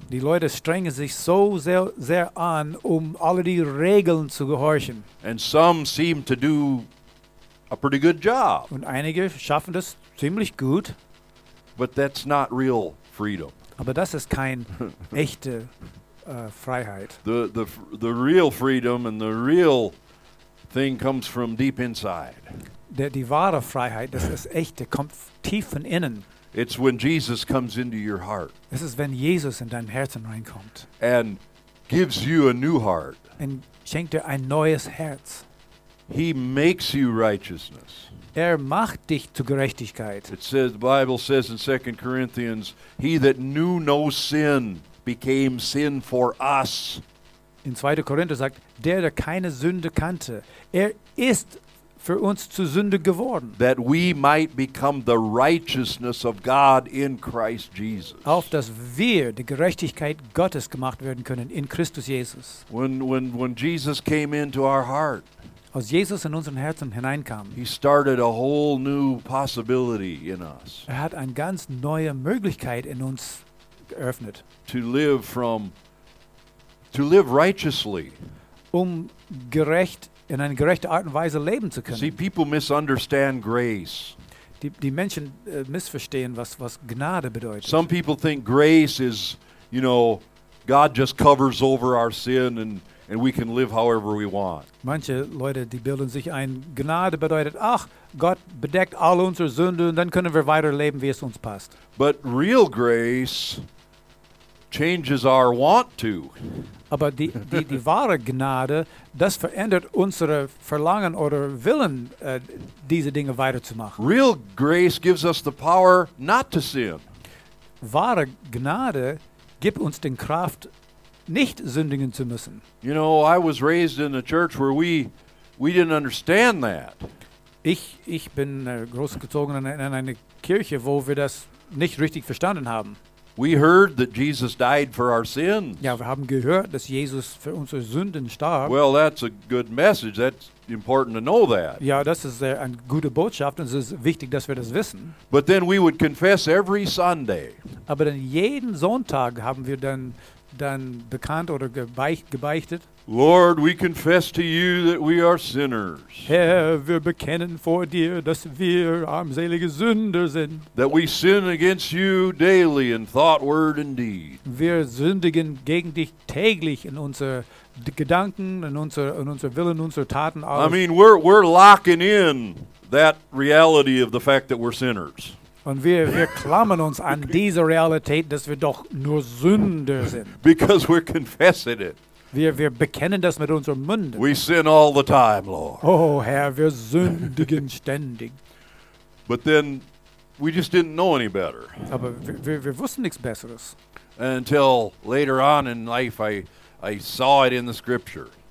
Die Leute strengen sich so sehr, sehr an, um alle die Regeln zu gehorchen. And some seem to do a pretty good job, Und einige schaffen das ziemlich gut, but that's not real freedom. aber das ist keine echte äh, Freiheit. the the f- the real freedom and the real thing comes from deep inside. Der, die wahre Freiheit, das ist echte, kommt f- tief von innen. It's when Jesus comes into your heart Es ist, wenn Jesus in dein Herzen reinkommt and gives you a new heart. und schenkt dir ein neues Herz. He makes you righteousness. Er macht dich zu Gerechtigkeit. It says the Bible says in 2 Corinthians, he that knew no sin became sin for us. In 2. Korinther sagt, der, der keine Sünde kannte, er ist für uns zu Sünde geworden, that we might become the righteousness of God in Christ Jesus. auf dass wir die Gerechtigkeit Gottes gemacht werden können in Christus Jesus. When, when, when Jesus came into our heart, Aus Jesus in unseren Herzen hineinkam. he started a whole new possibility in us Er hat eine ganz neue Möglichkeit in uns geöffnet, to live from, to live righteously. um gerecht in eine gerechte Art und Weise leben zu See, können. people misunderstand grace. Die, die Menschen äh, missverstehen, was, was Gnade bedeutet. Some people think grace is, you know, God just covers over our sin and, and we can live however we want. Manche Leute, die bilden sich ein, Gnade bedeutet, ach, Gott bedeckt all unsere Sünde und dann können wir weiterleben, wie es uns passt. But real grace changes our want to. Aber die, die, die wahre Gnade, das verändert unsere Verlangen oder Willen, äh, diese Dinge weiterzumachen. Real grace gives us the power not to sin. Wahre Gnade gibt uns den Kraft, nicht sündigen zu müssen. You know, I was raised in a church where we we didn't understand that. Ich, ich bin äh, großgezogen in, in eine Kirche, wo wir das nicht richtig verstanden haben. We heard that Jesus died for our sins. Ja, wir haben gehört, dass Jesus für unsere Sünden starb. Well, that's a good message. That's important to know that. Ja, das ist äh, eine gute Botschaft und es ist wichtig, dass wir das wissen. But then we would confess every Sunday. Aber dann jeden Sonntag haben wir dann, dann bekannt oder gebeicht, gebeichtet, Lord, we confess to you that we are sinners, Herr, wir bekennen vor dir, dass wir armselige Sünder sind. that we sin against you daily in thought, word, and deed. Wir sündigen gegen dich täglich in unsere D- Gedanken, in unser, in unser Willen, unsere Taten I aus. mean, we're, we're locking in that reality of the fact that we're sinners. Und wir, wir klammern uns an diese Realität, dass wir doch nur Sünder sind. because we're confessing it. Wir, wir bekennen das mit unserem Mund. We sin all the time, Lord. Oh Herr, wir sündigen ständig. But then we just didn't know any better Aber wir, wir, wir wussten nichts Besseres. until later on in life I I saw it in the scripture.